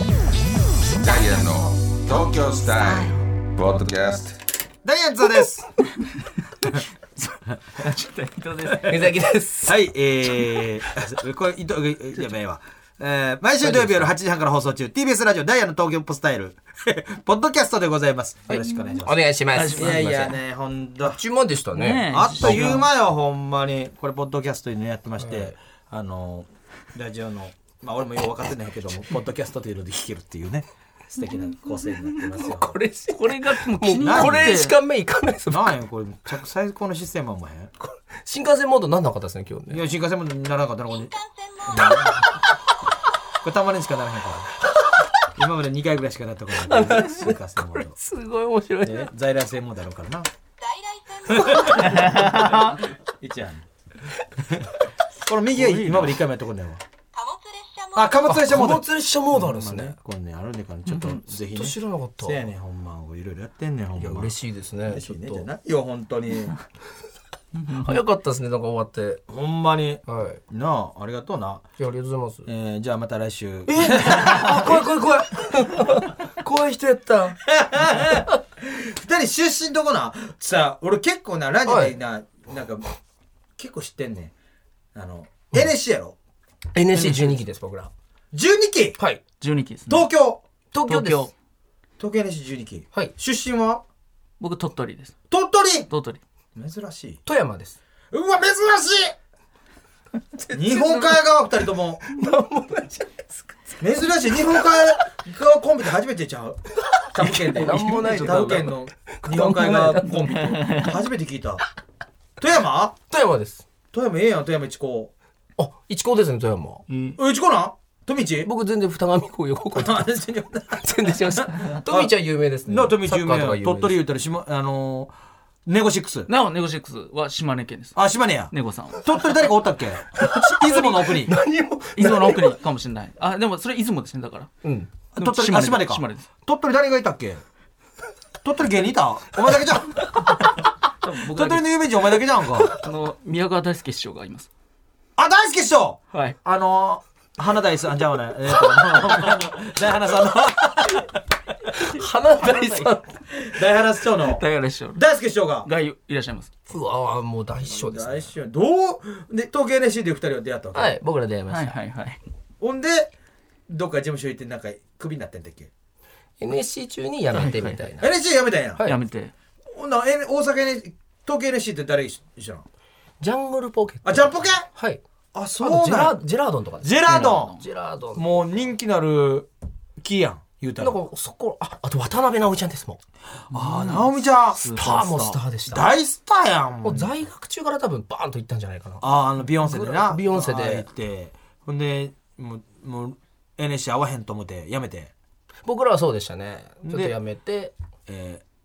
ダイアンの東京スタイルポッドキャストダイアンツァです。目崎で す。はい、えー、これ、いと、えやばいわ。えー、毎週土曜日夜8時半から放送中、TBS ラジオダイヤの東京ポスタイル、 ポッドキャストでございます。よろしくお願いしおま願いします。す。いやいやね、ほんとあっ。ちもでしたね。あっという間よ、ほんまに。これ、ポッドキャストでね、やってまして、あの、ラジオの、まあ、俺もよく分かってないけど も、ポッドキャストというので聴けるっていうね、素敵な構成になってますよ。 これ、これがもう気になってこれしか目いかないです。なんや、これ、めっちゃ最高のシステムはお前。新幹線モードなんなかったですね、今日いね。や、新幹線もならなかったな、これ。これたまにしかならへんから。今まで2回ぐらいしかなったことない。新幹線も。すごい面白いね。ね在来線もだろうからな。 一案。この右は今まで1回もやったことないわ。あ、貨物列車も貨だ。物列車モードあるんですまあねね。これね、あるねから、ちょっとぜひちょっとね。知らなかった。せやねん、ほんま。いろいろやってんねん、ほんいや、ま。嬉しいですね。嬉ちしょいっね。とじゃないよ、本当に。早かったですね、なんか終わって。ほんまに。はい。なあ、ありがとうな。いや、ありがとうございます。えーじゃあまた来週。あ、怖い怖い怖い。 怖い人やった。二人出身どこなさあ俺結構なラジオでな,、なんか結構知ってんねんあの NSC やろ NSC12 期です、僕ら。 12期はい。 12期ですね。東京東京です。東京 NSC12 期はい。出身は僕、鳥取です。鳥取鳥取。珍しい富山です。うわ珍しい日本海側二人とも珍しい日本海側コンビって初めてちゃう他府県でなんもないよ他府県の日本海側コンビって初めて聞いた富山富山です。富山ええやん富山一高あ、一高ですね、富山。え、ちこなん富市僕全然二上高横高とあ全然全然違い ました。トミーちゃん有名ですね。な、富市有名サッカーとかやん。鳥取有言名でうたら、しま、あのー、ネゴシックス。なお、ネゴシックスは島根県です。あ、島根や。ネゴさんは。鳥取誰かおったっ け出雲の奥に。出雲の奥にかもしれない。あ、でもそれ出雲ですね、だから。す。うん。鳥取、あ、島根か。島根です。鳥取誰がいたっけ鳥取芸人いた お前だけじゃん。多分僕鳥取だけの有名人お前だけじゃんか。あの、宮川大輔師匠がいます。あ、大好きっしょはい。あのー、花大さん、じゃあね。えーと大花さんの、花大さん。 大花師匠の、大原師匠大好きっしょが。がいいらっしゃいます。うわぁ、もう大師匠ですね大。師匠、どう、で、東京 NSC で二人は出会ったわけはい、僕ら出会いまはいした。はいはい。ほんで、どっか事務所行ってなんかクビになってんだっけ NSC 中にやめてみたいな。 ?NSC 辞めたんや。はいやめて。ほんなら N- 大阪 NSC、東京 NSC って誰一緒なのジャングルポケット。あ、ジャンポケはい。あ、そあとうジェなラんージェラードンとかですジェラードンジェラードン。もう人気なる木やん、言うたならん。かそこ、あ、あと渡辺直美ちゃんですもん。あ、直美ちゃん。スターもスターでした大スターやん。ももうう在学中から多分バーンと行ったんじゃないかな。あ、あの、ビヨンセでな。ビヨンセであ行って。ほんで、もう、もう、NSC 合わへんと思って、やめて、僕らはそうでしたね。ちょっとやめて、えー